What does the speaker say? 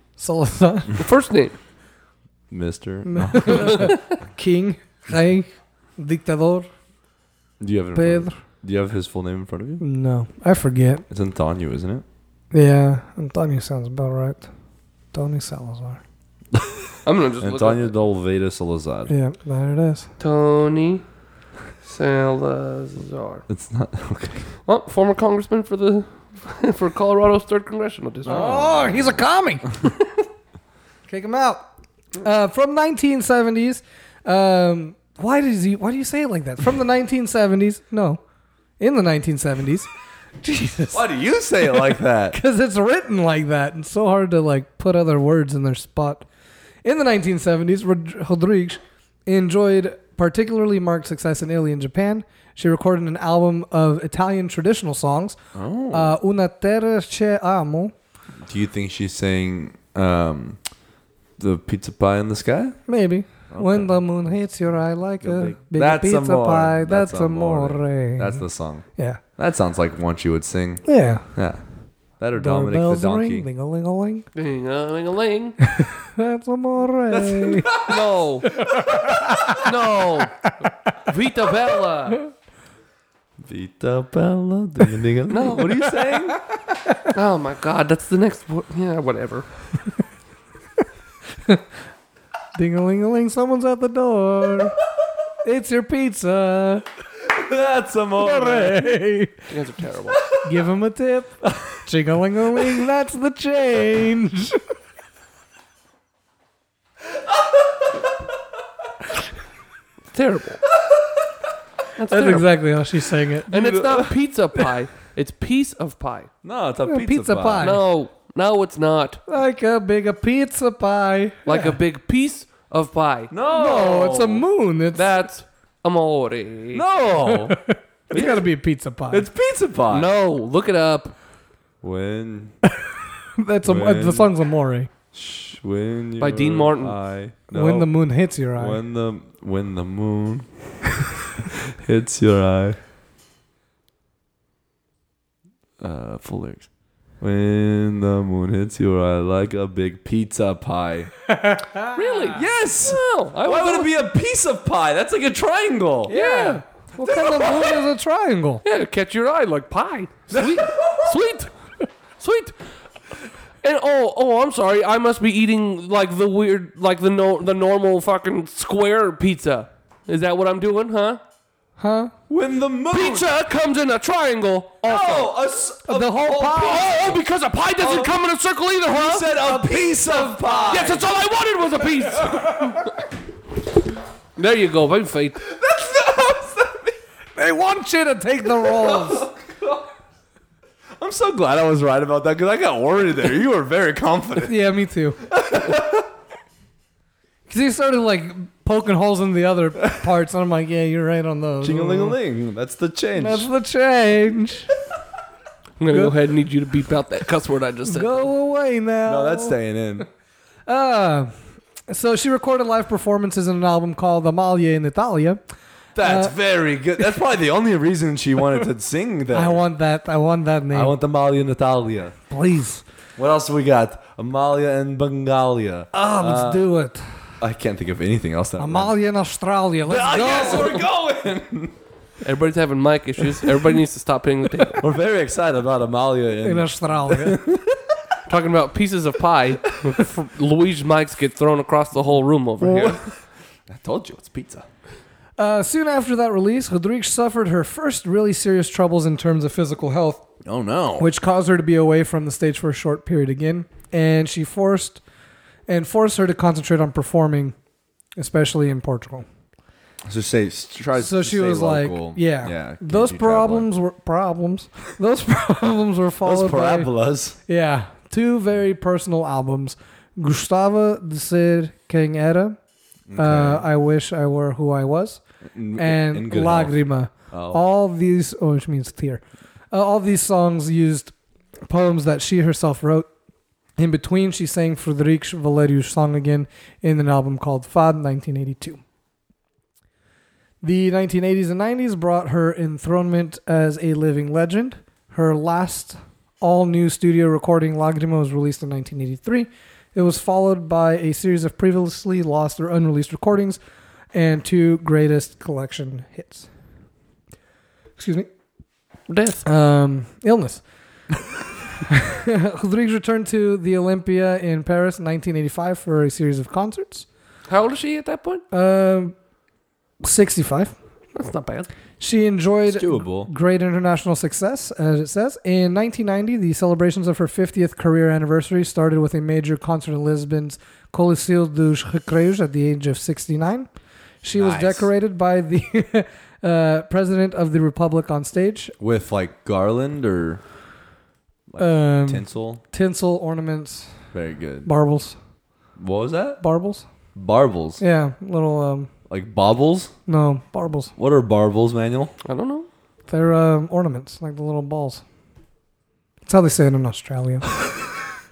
Salazar, The first name. Mister. Oh. king, rei, dictador, Do you have it in front of Pedro. you? Do you have his full name in front of you? No, I forget. It's Antonio, isn't it? Yeah, Antonio sounds about right. Tony Salazar. I'm gonna just look up- Antonio Dolveda Salazar. Yeah, there it is. Tony Salazar. It's not okay. Well, former congressman for the for Colorado's third congressional district. Oh, he's a commie. Kick him out. Uh, from 1970s. Um, why does he? Why do you say it like that? From the 1970s? No, in the 1970s. Jesus, Why do you say it like that? because it's written like that, and so hard to like put other words in their spot. In the 1970s, Rod- Rodrigues enjoyed particularly marked success in Italy and Japan. She recorded an album of Italian traditional songs, Oh. uh, Una Terra Che Amo. Do you think she's saying um, the pizza pie in the sky? Maybe. When the moon hits your eye like You'll a make- big That's Uh, pizza amore. pie, That's that's, amore. That's the song. yeah, That sounds like one she would sing. yeah. Yeah. Better Dominic Doorbells the ring, Donkey. ding a ling a ling. Ding a ling a ling. That's amore. No. no. Vita Bella. Vita Bella. Ding ding No. What are you saying? oh my god, that's the next wo- Yeah, whatever. ding a ling a ling. Someone's at the door. it's your pizza. That's amore. Hooray. You guys are terrible. Give him a tip. Ching a ling a ling. That's the change. terrible. That's, That's terrible. exactly how she sang it. and it's not pizza pie. It's piece of pie. No, it's a Yeah, pizza, pizza pie. pie. No. No, it's not. Like a big a pizza pie. Like a big piece of pie. No. No, it's a moon. It's That's amore. No. it's got to be a pizza pie. it's pizza pie. No, look it up. When That's a, When- the song's Amore. sh- when By your Dean Martin. eye- no. When the moon hits your eye. when the when the moon hits your eye. Uh, full lyrics. When the moon hits your eye like a big pizza pie. Really? Yes. No. I Ah. Why was- would it be a piece of pie? That's like a triangle. Yeah. What kind of moon is a triangle? Yeah, to catch your eye like pie. Sweet. Sweet. Sweet. And oh, oh, I'm sorry. I must be eating like the weird, like the no, the normal fucking square pizza. Is that what I'm doing, huh? Huh? When the moon. Pizza comes in a triangle. Also. Oh, a s- a- The whole a pie. Oh, oh, because a pie doesn't Oh. come in a circle either, huh? You said Oh, a piece of pie. yes, that's all I wanted was a piece. there you go, big feet. They want you to take the rolls. I'm so glad I was right about that because I got worried there. You were very confident. yeah, me too. Because he started like poking holes in the other parts, and I'm like, yeah, you're right on those. Ching a ling a ling. That's the change. That's the change. I'm gonna go ahead and need you to beep out that cuss word I just said. Go away now. no, that's staying in. Uh, so she recorded live performances in an album called Amalia in Italia. That's Uh, very good. That's probably the only reason she wanted to sing that. I want that. I want that name. I want Amalia and Natalia. Please. What else we got? Amalia and Bengalia. Ah, let's Uh, do it. I can't think of anything else. That Amalia in Australia. Let's I go. guess we're going. Everybody's having mic issues. Everybody needs to stop hitting the table. we're very excited about Amalia and in Australia. Talking about pieces of pie, Luigi's mics get thrown across the whole room over here. I told you it's pizza. uh, soon after that release, Rodriguez suffered her first really serious troubles in terms of physical health, Oh no. which caused her to be away from the stage for a short period again, and she forced and forced her to concentrate on performing, especially in Portugal. So say try. So she was like, "Yeah, those problems were problems. Those problems were Those followed by parabolas. Yeah, two very personal albums. Gustava de ser quem era. Uh, I wish I were who I was. And Lagrima. Oh. All these, oh, which means tear. Uh, all these songs used poems that she herself wrote. In between, she sang Frederic Valerius' song again in an album called Fad 1982. The 1980s and 90s brought her enthronement as a living legend. Her last all new studio recording, Lagrima, was released in 1983. It was followed by a series of previously lost or unreleased recordings and two greatest collection hits. Excuse me. Death. Um, illness. Rodriguez returned to the Olympia in Paris in 1985 for a series of concerts. How old is she at that point? Um, 65. That's not bad. She It's enjoyed doable. great international success, as it says. In 1990, the celebrations of her 50th career anniversary started with a major concert in Lisbon's Coliseu dos Recreios at the age of 69. She was Nice. decorated by the uh, president of the republic on stage. With like garland or like Um, tinsel. tinsel ornaments, Very good. barbles, What was that? barbles. Barbles. Yeah, little um, Like baubles? no barbles. What are barbles, Manuel? I don't know. They're um, ornaments, like the little balls. That's how they say it in Australia.